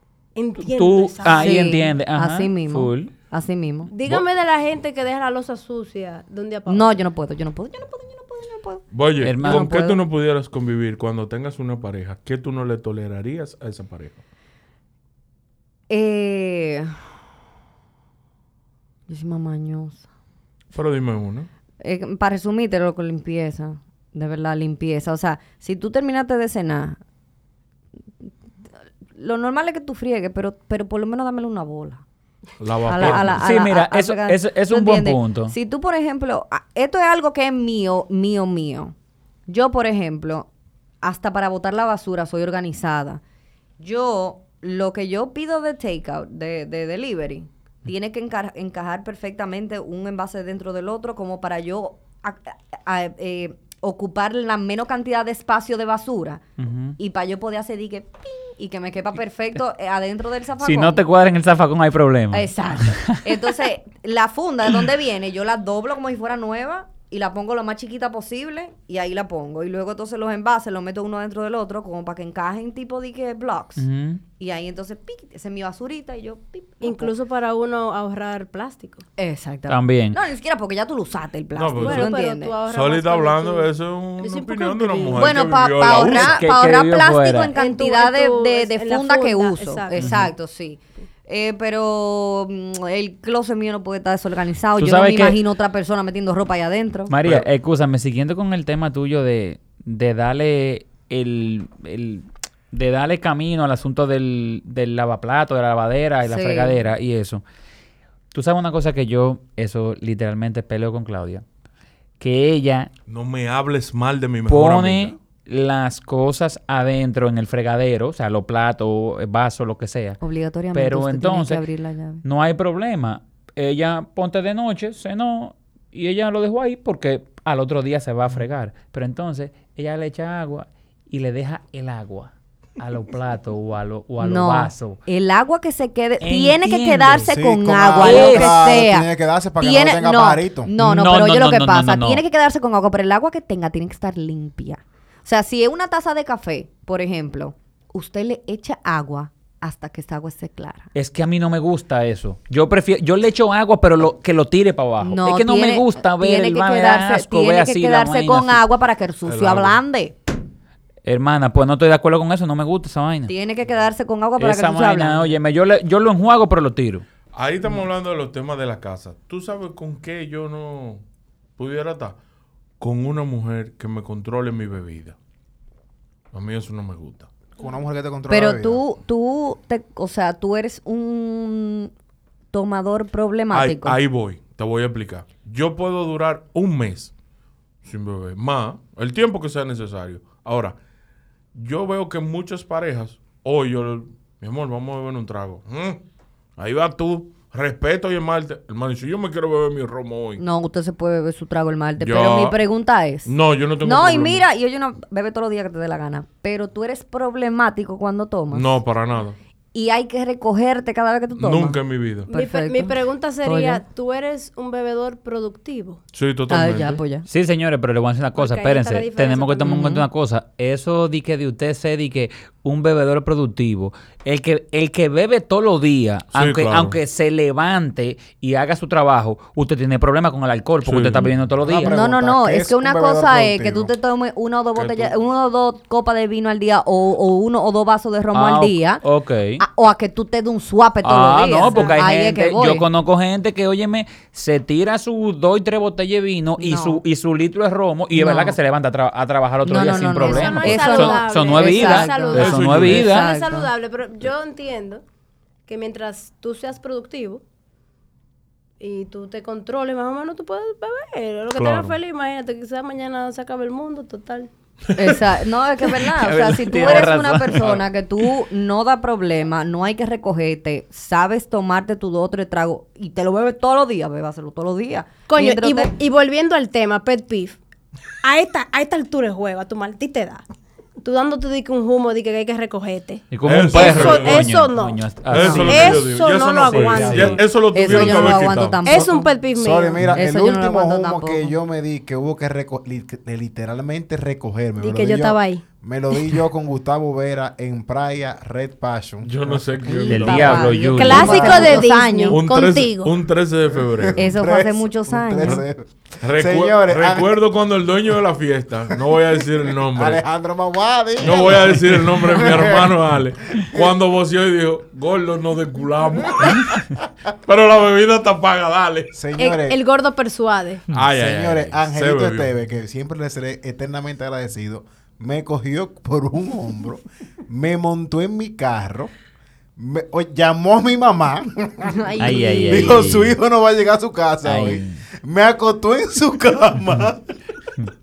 entiendo. Tú esa- ahí Sí, entiendes. Ajá, así mismo. full. Así mismo. Dígame de la gente que deja la losa sucia de un día para No, otro. yo no puedo, yo no puedo, yo no puedo, yo no puedo, yo no puedo. Oye, Hermano, ¿con qué puedo. tú no pudieras convivir cuando tengas una pareja? ¿Qué tú no le tolerarías a esa pareja? Eh, yo soy mamañosa. Pero dime uno. Eh, para resumirte lo que limpieza, de verdad, limpieza. O sea, si tú terminaste de cenar, lo normal es que tú friegues, pero, pero por lo menos dámelo una bola. La a la- a la- a Sí, la- mira, a- a- eso- a- eso- eso es ¿no un buen entiendes? punto. Si tú, por ejemplo, a- esto es algo que es mío, mío, mío. Yo, por ejemplo, hasta para botar la basura soy organizada. Yo, lo que yo pido de takeout, de, de delivery, tiene que encar- encajar perfectamente un envase dentro del otro como para yo a- a- a- eh, ocupar la menor cantidad de espacio de basura Ujú. y para yo poder hacer dique ¡ping! y que me quepa perfecto eh, adentro del zafacón. Si no te cuadra en el zafacón, hay problema. Exacto. Entonces, la funda de donde viene, yo la doblo como si fuera nueva y la pongo lo más chiquita posible y ahí la pongo. Y luego entonces los envases los meto uno dentro del otro como para que encajen tipo de que blocks. Ujú. Y ahí entonces, pic, esa es mi basurita y yo, pip, la Incluso para uno ahorrar plástico. pongo. Exacto. También. No, ni siquiera porque ya tú lo usaste el plástico. pero ¿no tú- entiendes? ahorras Soli más está cuando hablando, tú- eso es Es una un poco opinión de una increíble. mujer. Bueno, que para vivió la ahorrar, Que- pa' que ahorrar vivió plástico fuera. en En tu- en cantidad de- tu- de, de en la funda que funda, uso. Exacto, exacto. sí. Eh, pero mm, el closet mío no puede estar desorganizado. Yo Tú no me sabes que- imagino otra persona metiendo ropa ahí adentro. María, Pero- escúchame, siguiendo con el tema tuyo de, de darle el, el- de darle camino al asunto del, del lavaplato, de la lavadera y la Sí. fregadera y eso. Tú sabes una cosa que yo, eso literalmente peleo con Claudia, que ella No me hables mal de mi mejor pone amiga. las cosas adentro en el fregadero, o sea, los platos, vasos, lo que sea. Obligatoriamente. Pero usted tiene que entonces, abrir la llave. no hay problema. Ella ponte de noche, cenó y ella lo dejó ahí porque al otro día se va a fregar. Pero entonces ella le echa agua y le deja el agua a los platos o a, lo- o a los No, vasos. el agua que se quede tiene que Entiendo. quedarse Sí, con, con agua, agua, lo que claro, sea. tiene que quedarse para que no tenga no, pajarito. No, no, No, pero no, oye no, lo que no, no, pasa, no. tiene que quedarse con agua, pero el agua que tenga tiene que estar limpia. O sea, si es una taza de café, por ejemplo, usted le echa agua hasta que esa agua esté clara. Es que a mí no me gusta eso. Yo prefiero, yo le echo agua, pero lo, que lo tire para abajo. es que no me tiene- gusta ver tiene el que baño, me da quedarse, asco tiene ver que así la quedarse vaina con así. agua para que el sucio agua. ablande. Hermana, pues no estoy de acuerdo con eso, no me gusta esa vaina. Tiene que quedarse con agua para que Esa el sucio vaina, ablande. óyeme, yo, le- yo lo enjuago, pero lo tiro. Ahí estamos hablando de los temas de la casa. ¿Tú sabes con qué yo no pudiera estar? Con una mujer que me controle mi bebida. A mí eso no me gusta. Con una mujer que te controla. la Pero vida. tú, tú, te, o sea, tú eres un tomador Ahí, problemático. ahí voy, te voy a explicar. Yo puedo durar un mes sin beber, más el tiempo que sea necesario. Ahora, yo veo que muchas parejas, hoy yo, mi amor, vamos a beber un trago. Mm, ahí va tú, respeto y el malte. El man dice, yo me quiero beber mi romo hoy. No, usted se puede beber su trago el martes, Yo- pero mi pregunta es. No, yo no tengo No, y problema. mira, y oye, no, bebe todos los días que te dé la gana, pero tú eres problemático cuando tomas. No, para nada. Y hay que recogerte cada vez que tú tomas. Nunca en mi vida. Mi, pre- Perfecto. mi pregunta sería, Oye. ¿tú eres un bebedor productivo? Sí, Ah, totalmente. ya, pues ya. Sí, señores, pero le voy a decir una cosa, Porque ahí está la espérense, diferencia tenemos que tomar también. en cuenta una cosa, eso de que de usted se di que un bebedor productivo, el que el que bebe todos los días, aunque claro. aunque se levante y haga su trabajo, usted tiene problemas con el alcohol porque Sí. usted está bebiendo todos los Ah, días. pero- No, no, no. ¿qué Es es que un una bebedor cosa es que tú productivo? te tomes una o dos Que botellas, tú- uno o dos copas de vino al día o, o uno o dos vasos de romo Ah, al día. ok. a- o a que tú te des un suape todos Ah, los días. no, porque hay Ahí es gente, que voy. yo conozco gente que, óyeme, se tira sus dos y tres botellas de vino y No. su y su litro de romo y es No. verdad que se levanta a, tra- a trabajar otro No, día no, sin no, no. problema. Eso no porque es son- saludable. son, no es vida, Exacto. eso no es Eso yo- vida. No es Exacto. saludable, pero yo entiendo que mientras tú seas productivo y tú te controles, más o menos tú puedes beber. Lo que te Claro. haga feliz, imagínate, quizás mañana se acabe el mundo, total. Exacto. No, es que es verdad. O sea, si tú Tienes eres razón. una persona que tú no da problema, no hay que recogerte, sabes tomarte tu dos o tres tragos y te lo bebes todos los días, bébaselo todos los días. Coño, Mientras y, te- vo- y volviendo al tema, pet peeve. A esta, a esta altura de juego, a tu maldita edad. Tú dándote di que un humo de que hay que recogerte. Y como un Eso- perro. eso- eso no. hasta- Eso es lo que Eso yo digo. Ya no lo se puede. aguanto. Ya- eso lo Eso tuvieron yo que no lo haber aguanto quitado. tampoco. Es un pet peeve mío. Sorry, mira, Eso el yo no lo último aguanto humo tampoco. que yo me di que hubo que reco- li- de literalmente recogerme. Di me lo que di yo estaba ahí. Me lo di yo con Gustavo Vera en Praia Red Passion. Yo no sé qué. Del diablo, Yuri. Clásico de Muchos Disney. años. Un 13, contigo. un 13 de febrero. Eso fue hace muchos años. Recu- Señores, recuerdo cuando el dueño de la fiesta, no voy a decir el nombre, Alejandro Maguadi. no voy a decir el nombre de mi hermano Ale, cuando voció y dijo, gordo, nos desculamos. Pero la bebida está paga, dale. Señores, El, el gordo persuade. Ay, ay, ay, señores, ay, se Angelito bebió. Esteve, que siempre le seré eternamente agradecido, me cogió por un hombro, me montó en mi carro, me- o- llamó a mi mamá. Ay, Ay, ay, ay. Dijo, su hijo no va a llegar a su casa Ay. hoy. Me acostó en su cama.